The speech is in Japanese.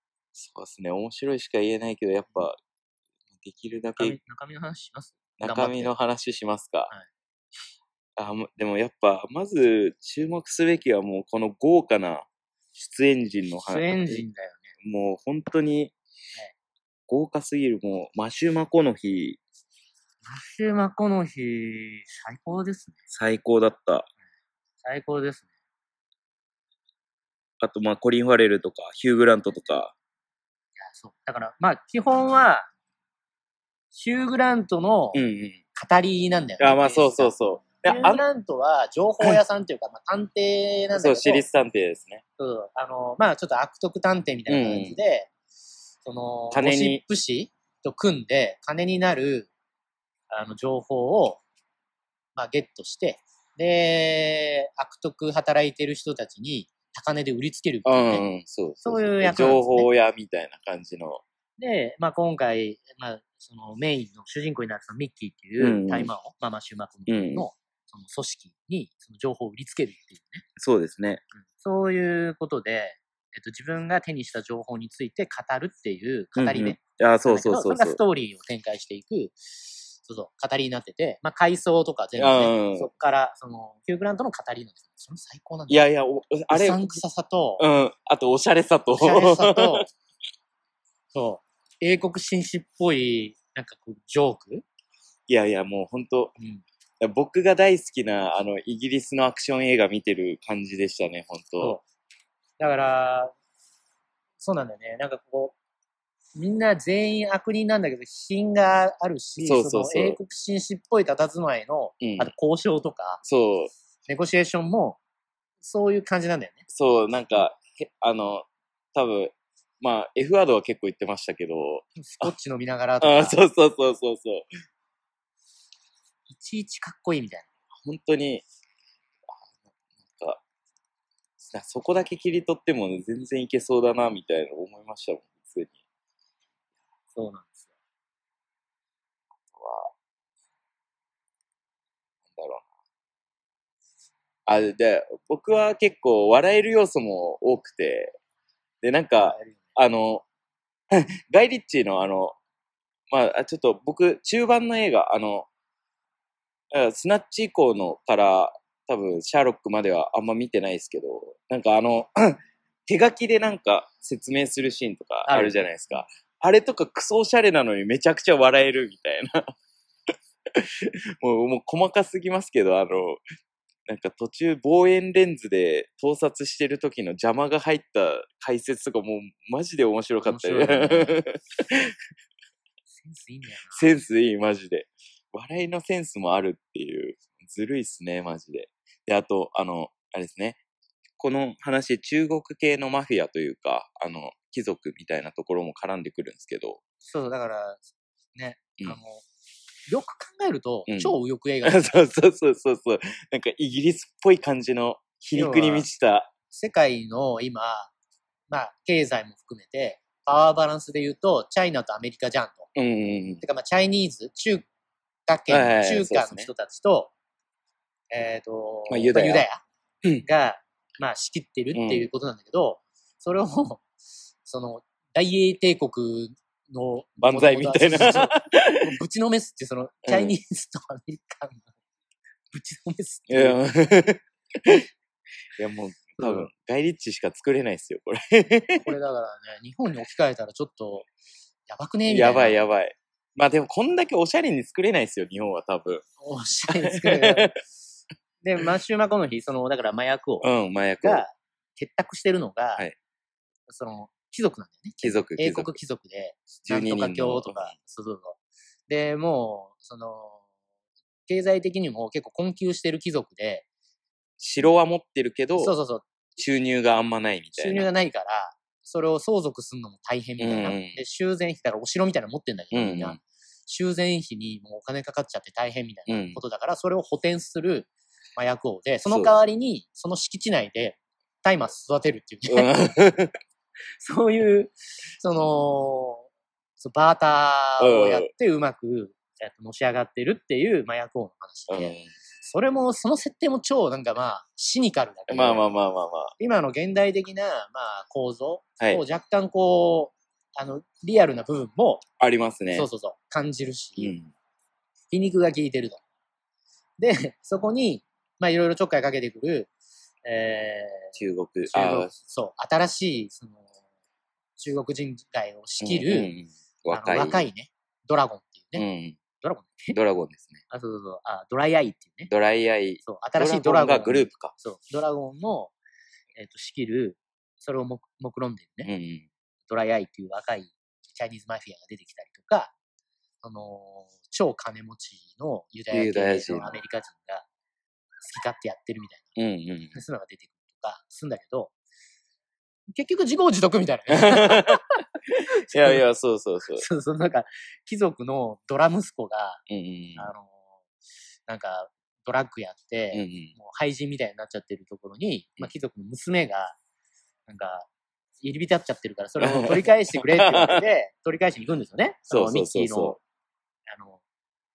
そうですね。面白いしか言えないけど、やっぱ、できるだ中け身中身の話します頑張って中身の話しますか。はいあもでもやっぱ、まず注目すべきはもうこの豪華な出演陣の出演陣だよもう本当に豪華すぎる、もうマシュマコの日マシュマコの日最高ですね最高だった。最高ですねあとまあコリン・ファレルとかヒュー・グラントとか。いやそうだからまあ基本はヒュー・グラントのんうん。語りなんだよね、あまあそうそうそう。ヒいやュー・あグラントは情報屋さんというか、 まあ、探偵なんだけそどう、私立探偵ですね。うんあの、まあ、ちょっと悪徳探偵みたいな感じで、その、金にゴシップ誌と組んで、金になる、あの、情報を、まあ、ゲットして、で、悪徳働いてる人たちに高値で売りつけるってういうね、ん、うん、そうそういう役なんですね情報屋みたいな感じの。で、まあ、今回、まあ、その、メインの主人公になるそのミッキーっていうんうんう大麻を、まあ、マシューマコうんの、その組織に、その情報を売りつけるっていうそうですね。そういうことで、えっと、自分が手にした情報について語るっていう語りうんね。うんあそうそうそうなんだけどそれがそうス。トーリーを展開していく、そうそう、語りになってて、まあ、回想とか全うん部うね、んそこから、その、ヒューグラントの語りの、それ最高なんだいよ。やいや、おあれ、うさんくささと、うん。あと、おしゃれさと。おしゃれさと、そう、英国紳士っぽい、なんかこう、ジョーク いやいや、もう本当うん。僕が大好きな、あの、イギリスのアクション映画見てる感じでしたね、本当そう。だから、そうなんだよね。なんかこう、みんな全員悪人なんだけど、品があるし、そうそうそうの英国紳士っぽい佇まいの、うんあと交渉とか、そう、ネゴシエーションも、そういう感じなんだよね。そう、なんか、へあの、多分まあ、F ワードは結構言ってましたけど、スコッチ飲みながらとあか、そうそうそうそうそう。いちいちかっこいいみたい本当に、あなんか、なそこだけ切り取っても全然いけそうだな、みたいな思いましたもん、普通に。な。そうなんですよ。なんだろうな。あ、で、僕は結構笑える要素も多くて、で、なんか、あの、 ガイ・リッチーのあの、まああ、ちょっと僕、中盤の映画、あの、あスナッチ以降のから、多分、シャーロックまではあんま見てないですけど、なんかあの、 手書きでなんか説明するシーンとかあるじゃないですか。あれとかクソおしゃれなのにめちゃくちゃ笑えるみたいな。 もう、もう細かすぎますけど、あの、なんか途中望遠レンズで盗撮してる時の邪魔が入った解説とかもうマジで面白かったよ面白いねセンスいいんだよセンスいい、マジで。笑いのセンスもあるっていう。ずるいっすね、マジで。で、あと、あの、あれですね。この話、中国系のマフィアというか、あの、貴族みたいなところも絡んでくるんですけど。な。そう、だから、ね、うんあの、よく考えると、うん超右翼映画。 そうそうそうそうそう。なんかイギリスっぽい感じの皮肉に満ちた。世界の今、まあ、経済も含めて、パワーバランスで言うと、チャイナとアメリカじゃんと。うんうんてか、まあ、チャイニーズ、中華圏、はいはいは中い華の人たちと、えっ、と、まあユダヤまあが、まあ、仕切ってるっていうことなんだけど、それを、 その、大英帝国の、万歳みたいなそう そうそうぶちのめすって、その、チャイニーズとアメリカンの、ぶちのめすってうん。いいうや、いやもう、多分、ガイリッチしか作れないっすよ、これ。これだからね、日本に置き換えたらちょっと、やばくねみたいな。やばいやばい。まあでも、こんだけおしゃれに作れないっすよ、日本は多分。おしゃれに作る。で、マシューマコの日、その、だから麻薬を、うん、麻薬を。が、結託してるのが、はいその、貴族なんだよね。貴族、英貴国族。貴族で、な12んとか教とか、そうそうそう。で、もう、その、経済的にも結構困窮してる貴族で、城は持ってるけど、そうそうそう、収入があんまないみた収い入な。がないから、それを相続するのも大変みたいな。うんうんで、修繕費、だからお城みたいなの持ってんだけど、みんうんうな。修繕費にもうお金かかっちゃって大変みたい うんなことだから、それを補填する、まあ、役をで、そそのう代わりに、その敷地内で、大麻育てるっていうね、うん そういう、その、そうバーターをやってうまく、えっとのし上がってるっていう、まあ、役王の話で、それも、その設定も超なんかまあ、シニカルだけうんど、まあまあまあまあまあ。今の現代的な、まあ、構造はをい。若干こう、あの、リアルな部分も、ありますね。そうそうそう、感じるし、うん皮肉が効いてると。で、 そこに、まあ、いろいろちょっかいかけてくる、え中国。ー、中あ国、そう、新しい、その、中国人会を仕ー切る、うんうん若あい。の若いね、ドラゴンっていうね、ドラゴンうん。ドラゴンですね。あ、そうそうそう、あ、ドライアイっていうね、ドライアイ。そう、新しいドラゴン。がグループか。そう、ドラゴンの、えっ、と、仕切る、それをもく目論んでるね、うんうん。ドライアイっていう若いチャイニーズマフィアが出てきたりとか、その、超金持ちのユダユダヤヤ系人のアメリカ人が好き勝手やってるみたいうん うんな、そういうのが出てくるとか、すんだけど、結局自業自得みたい なね。いやいや、そうそうそう。そうそう、なんか、貴族のドラ息子が、うんうんあの、なんか、ドラッグやって、うんうんもう廃人みたいになっちゃってるところに、まあ、貴族の娘が、なんか、入り浸っちゃってるから、それを取り返してくれって言われ て、取り返しに行くんですよね。そうのそうそうそうミッキーの、あの、